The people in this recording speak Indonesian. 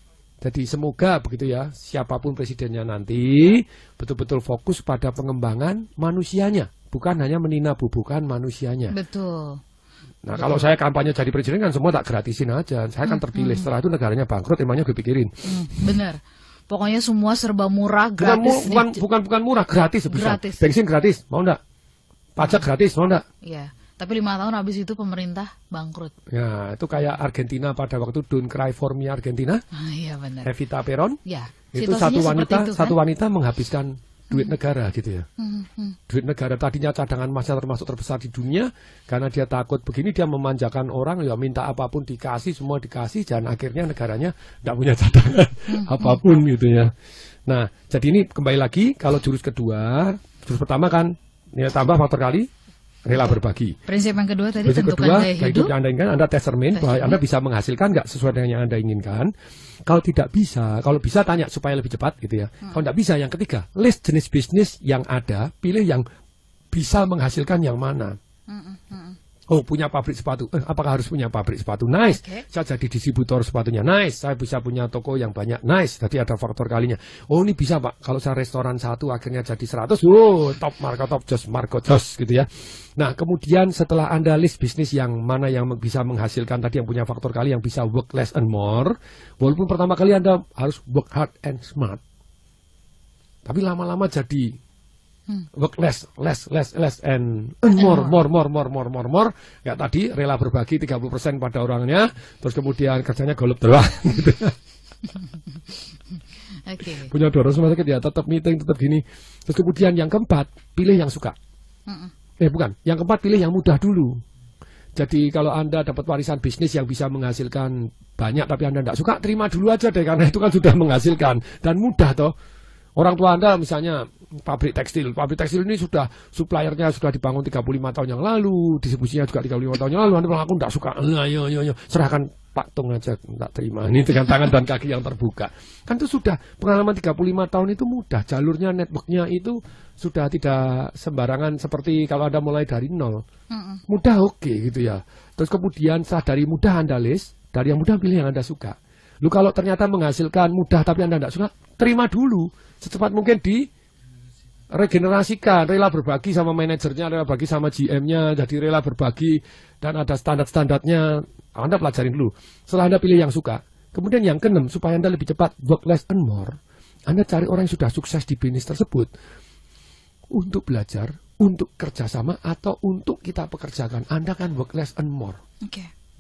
Jadi semoga begitu ya, siapa pun presidennya nanti betul-betul fokus pada pengembangan manusianya, bukan hanya meninabubukan manusianya. Betul. Nah kalau saya kampanye jadi presiden kan semua tak gratisin aja, saya kan terpilih. Setelah itu negaranya bangkrut, emangnya gue pikirin. Hmm, bener. Pokoknya semua serba murah, Bukan, mu- gratis. bukan, di- bukan, bukan murah, gratis bisa. Gratis. Bensin gratis, mau enggak? Pajak gratis, mau enggak? Iya. Tapi lima tahun habis itu pemerintah bangkrut. Ya, itu kayak Argentina pada waktu Cry for Me Argentina, Ah, iya benar. Evita Peron, Ya. itu satu wanita, itu, satu kan? wanita menghabiskan duit negara gitu ya. Hmm, hmm. Duit negara tadinya cadangan emasnya termasuk terbesar di dunia, karena dia takut begini dia memanjakan orang, ya minta apa pun dikasih, semua dikasih, dan akhirnya negaranya tidak punya cadangan apa pun gitu ya. Nah, jadi ini kembali lagi kalau jurus kedua, jurus pertama kan nilai tambah faktor kali rela berbagi. Prinsip yang kedua tadi Prinsip tentukan kedua, gaya hidup hidup. yang Anda inginkan, Anda tes cermin bahwa. Anda bisa menghasilkan nggak sesuai dengan yang Anda inginkan. Kalau tidak bisa, kalau bisa tanya supaya lebih cepat gitu ya. Hmm. Kalau tidak bisa, yang ketiga, list jenis bisnis yang ada, pilih yang bisa menghasilkan yang mana. Hmm, Oh, punya pabrik sepatu. Eh, apakah harus punya pabrik sepatu? Nice. Oke. Saya jadi distributor sepatunya. Nice. Saya bisa punya toko yang banyak. Nice. Tadi ada faktor kalinya. Oh, ini bisa, Pak. Kalau saya restoran satu akhirnya jadi 100. Oh, top market top jos market jos gitu ya. Nah, kemudian setelah Anda list bisnis yang mana yang bisa menghasilkan tadi yang punya faktor kali yang bisa work less and more, walaupun pertama kali Anda harus work hard and smart. Tapi lama-lama jadi work less, less, less, less, and, more, more, more, more, more, more, more. Ya tadi rela berbagi 30% pada orangnya, terus kemudian kerjanya golep doang. gitu. Oke. Punya dorong rumah sakit ya, tetap meeting, tetap gini. Terus kemudian yang keempat, pilih yang suka. Mm-mm. Eh bukan, yang keempat pilih yang mudah dulu. Jadi kalau Anda dapat warisan bisnis yang bisa menghasilkan banyak tapi Anda tidak suka, terima dulu aja deh karena itu kan sudah menghasilkan dan mudah toh. Orang tua Anda misalnya pabrik tekstil, pabrik tekstil ini sudah suppliernya sudah dibangun 35 tahun yang lalu, distribusinya juga 35 tahun yang lalu, Anda bilang aku tidak suka, "Eh, ayo, ayo, ayo, serahkan Pak Tung aja, tidak terima. Ini dengan tangan dan kaki yang terbuka. Kan itu sudah pengalaman 35 tahun itu mudah, jalurnya, networknya itu sudah tidak sembarangan seperti kalau Anda mulai dari nol mudah oke gitu ya. Terus kemudian setelah dari mudah Anda list, dari yang mudah pilih yang Anda suka. Lu kalau ternyata menghasilkan mudah tapi Anda tidak suka, terima dulu. Secepat mungkin di regenerasikan, rela berbagi sama manajernya, rela berbagi sama GM-nya, jadi rela berbagi dan ada standar-standarnya. Anda pelajarin dulu. Setelah Anda pilih yang suka, kemudian yang keenam supaya Anda lebih cepat work less and more, Anda cari orang yang sudah sukses di bisnis tersebut untuk belajar, untuk kerjasama, atau untuk kita pekerjakan. Anda kan work less and more. Oke.